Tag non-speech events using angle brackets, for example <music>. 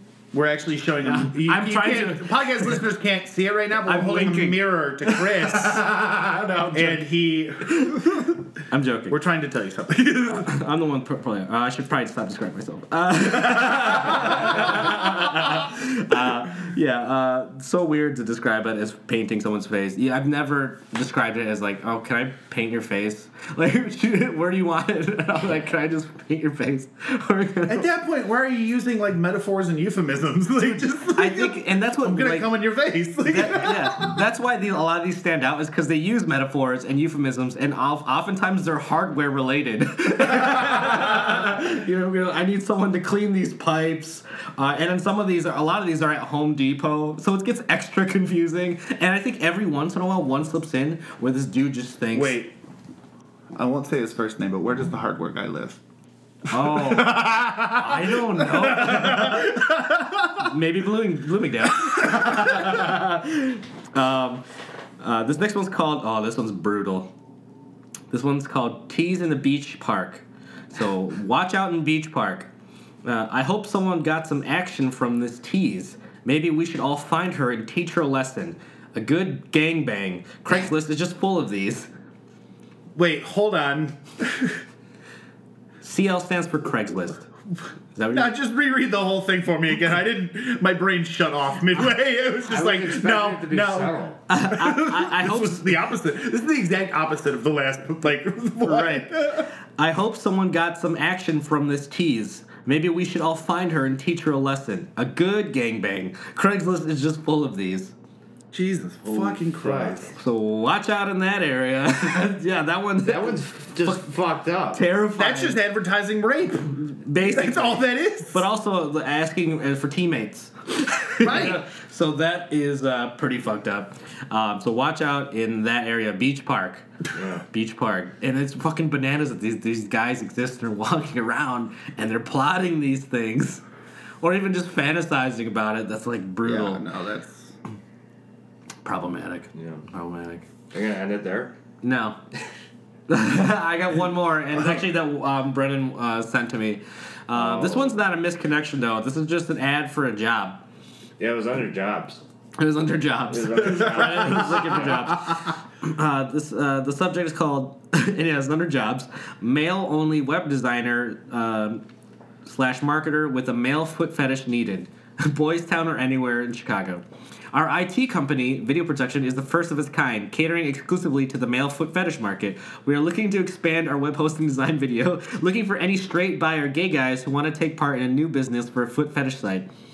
We're actually showing them. you- I'm you trying can't- to- Podcast listeners can't see it right now, but I'm I'm we're holding a winking. mirror to Chris. <laughs> and he. I'm joking. We're trying to tell you something. I'm the one pro- probably. Uh, I should probably stop describing myself. <laughs> Uh, uh, yeah. Uh, so weird to describe it as painting someone's face. Yeah, I've never described it as like, oh, can I paint your face? <laughs> Like, where do you want it? <laughs> I'm like, can I just paint your face? <laughs> Or can <laughs> I- At that point, why are you using like metaphors and euphemisms? <laughs> Like, just like, I think, and that's what I'm gonna like, come in your face. <laughs> Like, That- yeah, that's why the, a lot of these stand out is because they use metaphors and euphemisms, and of, oftentimes they're hardware related. <laughs> you, know, you know, I need someone to clean these pipes, uh, and then some of these, are, a lot of these are at Home Depot, so it gets <laughs> extra confusing. And I think every once in a while, one slips in where this dude just thinks, Wait. I won't say his first name, but where does the hardware guy live? oh, I don't know, maybe Blooming, Bloomingdale." <laughs> Um, uh, this next one's called. Oh, this one's brutal. This one's called Teas in the Beach Park. So watch out in Beach Park. Uh, I hope someone got some action from this tease. Maybe we should all find her and teach her a lesson. A good gangbang. Craigslist is just full of these. Wait, hold on. CL stands for Craigslist. Is that <laughs> what Now you're just reread the whole thing for me again. I didn't. My brain shut off midway. <laughs> It was just like, no, no. I, I This hope was the opposite. This is the exact opposite of the last. Like, <laughs> right. I hope someone got some action from this tease. Maybe we should all find her and teach her a lesson. A good gangbang. Craigslist is just full of these. Jesus fucking Christ. So watch out in that area. <laughs> yeah, that one. That one's just fucked up. Terrifying. That's just advertising rape. <laughs> Basically, That's all that is. But also the asking uh, for teammates. <laughs> Right. so that is uh, pretty fucked up. Um, so watch out in that area, Beach Park. Beach Park, and it's fucking bananas that these these guys exist and are walking around and they're plotting these things, or even just fantasizing about it. That's like brutal. Yeah, no, that's problematic. Yeah, problematic. They're gonna end it there. No. <laughs> I got one more, and it's actually that um, Brennan uh, sent to me. Uh, Oh. This one's not a misconnection, though. This is just an ad for a job. Yeah, it was under jobs. <laughs> It was under jobs. It was under jobs. I was looking for jobs. <laughs> Uh, this uh, the subject is called. <laughs> it has under jobs. Male only web designer um slash marketer with a male foot fetish needed. <laughs> Boys Town or anywhere in Chicago. Our IT company, Video Protection, is the first of its kind, catering exclusively to the male foot fetish market. We are looking to expand our web hosting design <laughs> video, looking for any straight bi or gay guys who want to take part in a new business for a foot fetish site.